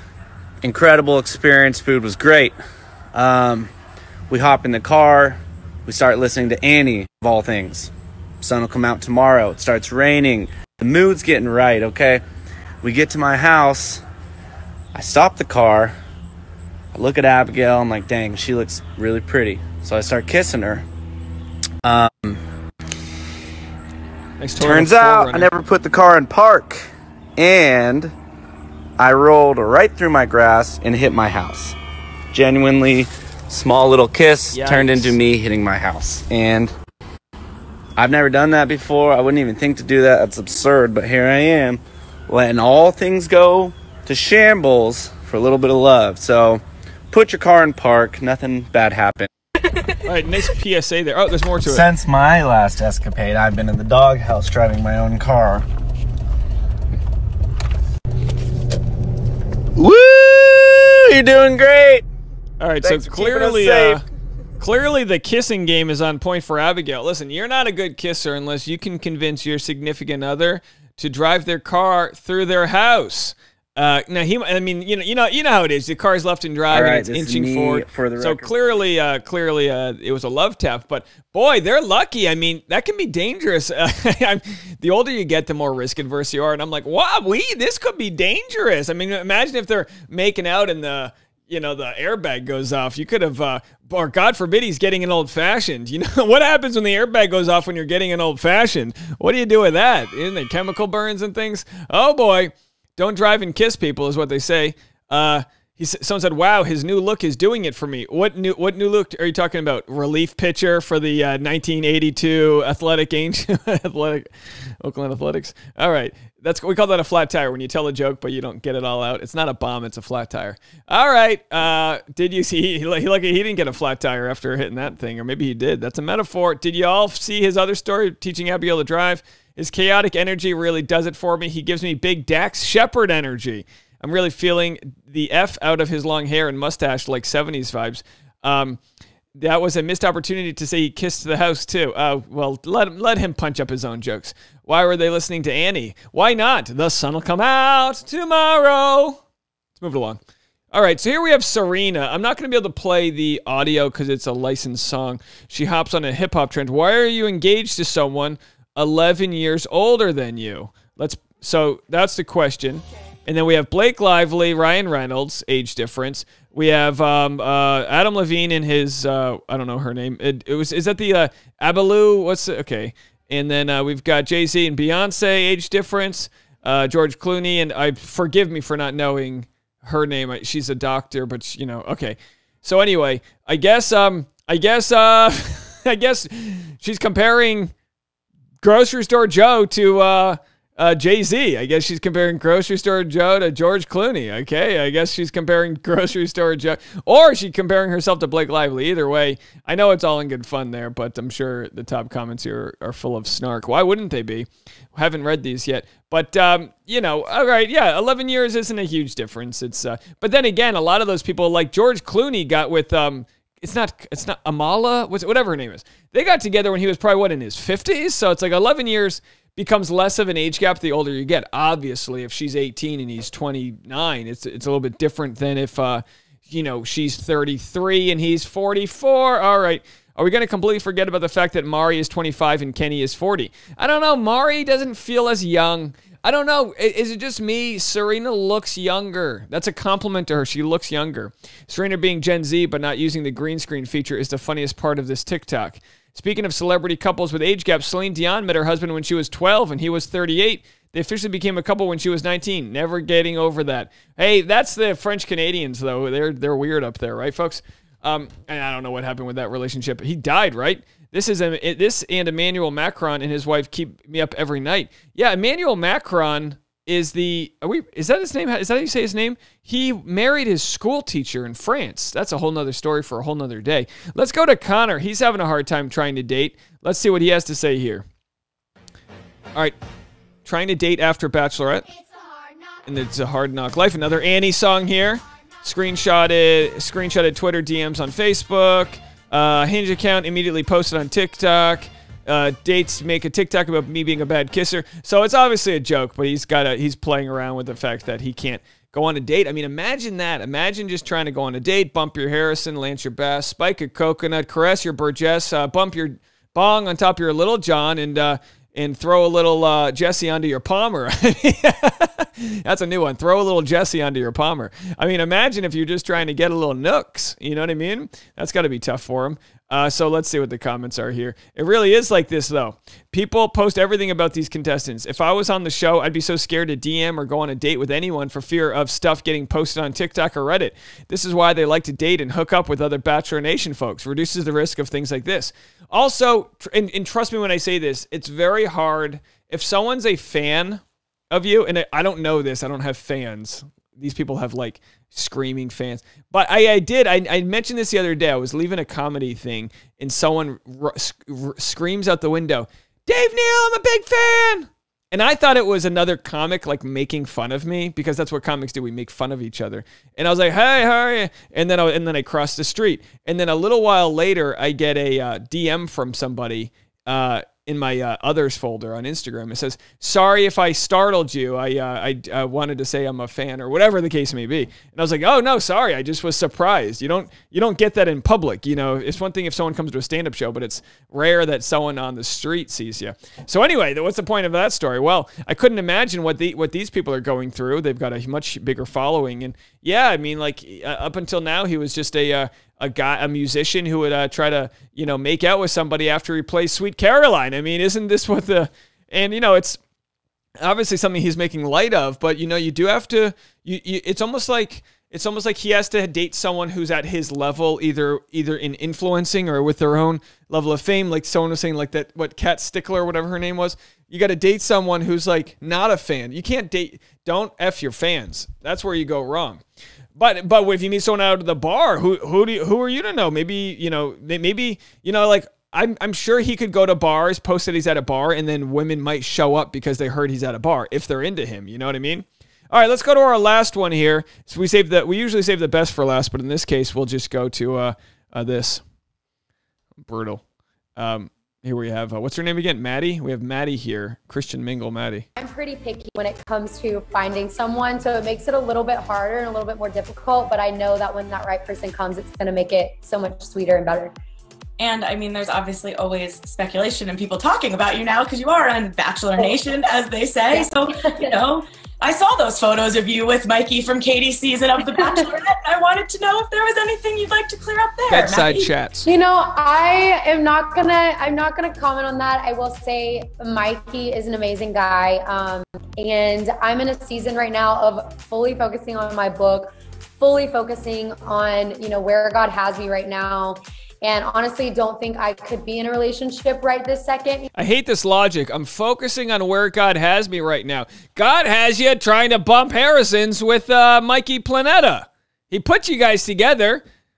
Incredible experience. Food was great. Um, we hop in the car. We start listening to Annie, of all things. Sun will come out tomorrow. It starts raining. The mood's getting right, okay? We get to my house. I stop the car. I look at Abigail. I'm like, dang, she looks really pretty. So I start kissing her. Um, turns out I never put the car in park. And I rolled right through my grass and hit my house genuinely small little kiss Yikes. turned into me hitting my house. And I've never done that before. I wouldn't even think to do that. That's absurd. But here I am, letting all things go to shambles for a little bit of love. So put your car in park. Nothing bad happened. all right, nice PSA there. Oh, there's more to it. Since my last escapade, I've been in the doghouse driving my own car. Woo! You're doing great. All right, Thanks so clearly, uh, clearly the kissing game is on point for Abigail. Listen, you're not a good kisser unless you can convince your significant other to drive their car through their house. Uh, now he, I mean, you know, you know, you know how it is. The car's left and drive, right, and it's inching forward. For the so clearly, uh, clearly, uh, it was a love tap. But boy, they're lucky. I mean, that can be dangerous. the older you get, the more risk adverse you are. And I'm like, wow, we this could be dangerous. I mean, imagine if they're making out in the you know the airbag goes off you could have uh, or god forbid he's getting an old fashioned you know what happens when the airbag goes off when you're getting an old fashioned what do you do with that? Isn't it chemical burns and things? Oh boy. Don't drive and kiss people is what they say. Uh he, someone said, "Wow, his new look is doing it for me." What new What new look are you talking about? Relief pitcher for the uh, 1982 Athletic Angel, Athletic Oakland Athletics. All right, that's we call that a flat tire when you tell a joke but you don't get it all out. It's not a bomb; it's a flat tire. All right. Uh, did you see? He, lucky he didn't get a flat tire after hitting that thing, or maybe he did. That's a metaphor. Did you all see his other story, teaching Abigail to drive? His chaotic energy really does it for me. He gives me big Dax Shepard energy. I'm really feeling the F out of his long hair and mustache, like 70s vibes. Um, that was a missed opportunity to say he kissed the house too. Uh, well, let him, let him punch up his own jokes. Why were they listening to Annie? Why not? The sun will come out tomorrow. Let's move it along. All right, so here we have Serena. I'm not going to be able to play the audio because it's a licensed song. She hops on a hip hop trend. Why are you engaged to someone 11 years older than you? Let's. So that's the question. And then we have Blake Lively, Ryan Reynolds, age difference. We have um, uh, Adam Levine and his uh, I don't know her name. It, it was is that the uh, Abalu? What's okay? And then uh, we've got Jay Z and Beyonce, age difference. Uh, George Clooney and I forgive me for not knowing her name. She's a doctor, but you know, okay. So anyway, I guess um I guess uh I guess she's comparing grocery store Joe to uh uh, Jay Z. I guess she's comparing grocery store Joe to George Clooney. Okay, I guess she's comparing grocery store Joe, or she's comparing herself to Blake Lively. Either way, I know it's all in good fun there, but I'm sure the top comments here are full of snark. Why wouldn't they be? haven't read these yet, but um, you know, all right, yeah, 11 years isn't a huge difference. It's, uh, but then again, a lot of those people, like George Clooney, got with um, it's not it's not Amala, what's whatever her name is. They got together when he was probably what in his 50s, so it's like 11 years becomes less of an age gap the older you get. Obviously, if she's 18 and he's 29, it's it's a little bit different than if uh you know, she's 33 and he's 44. All right. Are we going to completely forget about the fact that Mari is 25 and Kenny is 40? I don't know. Mari doesn't feel as young. I don't know. Is it just me? Serena looks younger. That's a compliment to her. She looks younger. Serena being Gen Z but not using the green screen feature is the funniest part of this TikTok. Speaking of celebrity couples with age gaps, Celine Dion met her husband when she was 12 and he was 38. They officially became a couple when she was 19. Never getting over that. Hey, that's the French Canadians though. They're they're weird up there, right, folks? Um, and I don't know what happened with that relationship. He died, right? This is a, this and Emmanuel Macron and his wife keep me up every night. Yeah, Emmanuel Macron is the are we is that his name? Is that how you say his name? He married his school teacher in France. That's a whole nother story for a whole nother day. Let's go to Connor. He's having a hard time trying to date. Let's see what he has to say here. All right. Trying to date after Bachelorette. And it's a hard knock life. Another Annie song here. Screenshotted screenshotted Twitter DMs on Facebook. Uh, Hinge account immediately posted on TikTok. Uh, dates make a TikTok about me being a bad kisser. So it's obviously a joke, but he's got a he's playing around with the fact that he can't go on a date. I mean, imagine that. Imagine just trying to go on a date, bump your Harrison, lance your Bass, spike a coconut, caress your Burgess, uh, bump your bong on top of your Little John, and uh, and throw a little uh, Jesse onto your Palmer. That's a new one. Throw a little Jesse onto your Palmer. I mean, imagine if you're just trying to get a little nooks. You know what I mean? That's got to be tough for him. Uh, so let's see what the comments are here. It really is like this, though. People post everything about these contestants. If I was on the show, I'd be so scared to DM or go on a date with anyone for fear of stuff getting posted on TikTok or Reddit. This is why they like to date and hook up with other Bachelor Nation folks. Reduces the risk of things like this. Also, and, and trust me when I say this, it's very hard if someone's a fan of you, and I don't know this, I don't have fans. These people have like screaming fans. But I, I did. I, I mentioned this the other day. I was leaving a comedy thing, and someone screams out the window, "Dave Neal, I'm a big fan." And I thought it was another comic like making fun of me because that's what comics do. We make fun of each other. And I was like, "Hey, how are you?" And then I, and then I crossed the street. And then a little while later, I get a uh, DM from somebody. Uh, in my uh, others folder on Instagram. It says, "Sorry if I startled you. I uh, I wanted to say I'm a fan or whatever the case may be." And I was like, "Oh no, sorry. I just was surprised. You don't you don't get that in public. You know, it's one thing if someone comes to a stand-up show, but it's rare that someone on the street sees you." So anyway, what's the point of that story? Well, I couldn't imagine what the what these people are going through. They've got a much bigger following, and yeah, I mean, like uh, up until now, he was just a uh, a guy, a musician who would uh, try to, you know, make out with somebody after he plays Sweet Caroline. I mean, isn't this what the, and you know, it's obviously something he's making light of, but you know, you do have to, you, you it's almost like, it's almost like he has to date someone who's at his level, either either in influencing or with their own level of fame. Like someone was saying, like that what Kat Stickler, or whatever her name was. You got to date someone who's like not a fan. You can't date. Don't f your fans. That's where you go wrong. But but if you meet someone out of the bar, who who do you, who are you to know? Maybe you know maybe you know like I'm I'm sure he could go to bars, post that he's at a bar, and then women might show up because they heard he's at a bar if they're into him. You know what I mean? All right, let's go to our last one here. So we save the we usually save the best for last, but in this case, we'll just go to uh, uh this brutal. Um, here we have, uh, what's her name again? Maddie? We have Maddie here. Christian Mingle Maddie. I'm pretty picky when it comes to finding someone, so it makes it a little bit harder and a little bit more difficult, but I know that when that right person comes, it's going to make it so much sweeter and better. And I mean, there's obviously always speculation and people talking about you now because you are on Bachelor Nation, as they say. So, you know, I saw those photos of you with Mikey from Katie's season of The Bachelorette. I wanted to know if there was anything you'd like to clear up there. Bedside Maggie. chats. You know, I am not gonna. I'm not gonna comment on that. I will say Mikey is an amazing guy, um, and I'm in a season right now of fully focusing on my book, fully focusing on you know where God has me right now and honestly don't think I could be in a relationship right this second. I hate this logic. I'm focusing on where God has me right now. God has you trying to bump Harrison's with uh, Mikey Planeta. He put you guys together.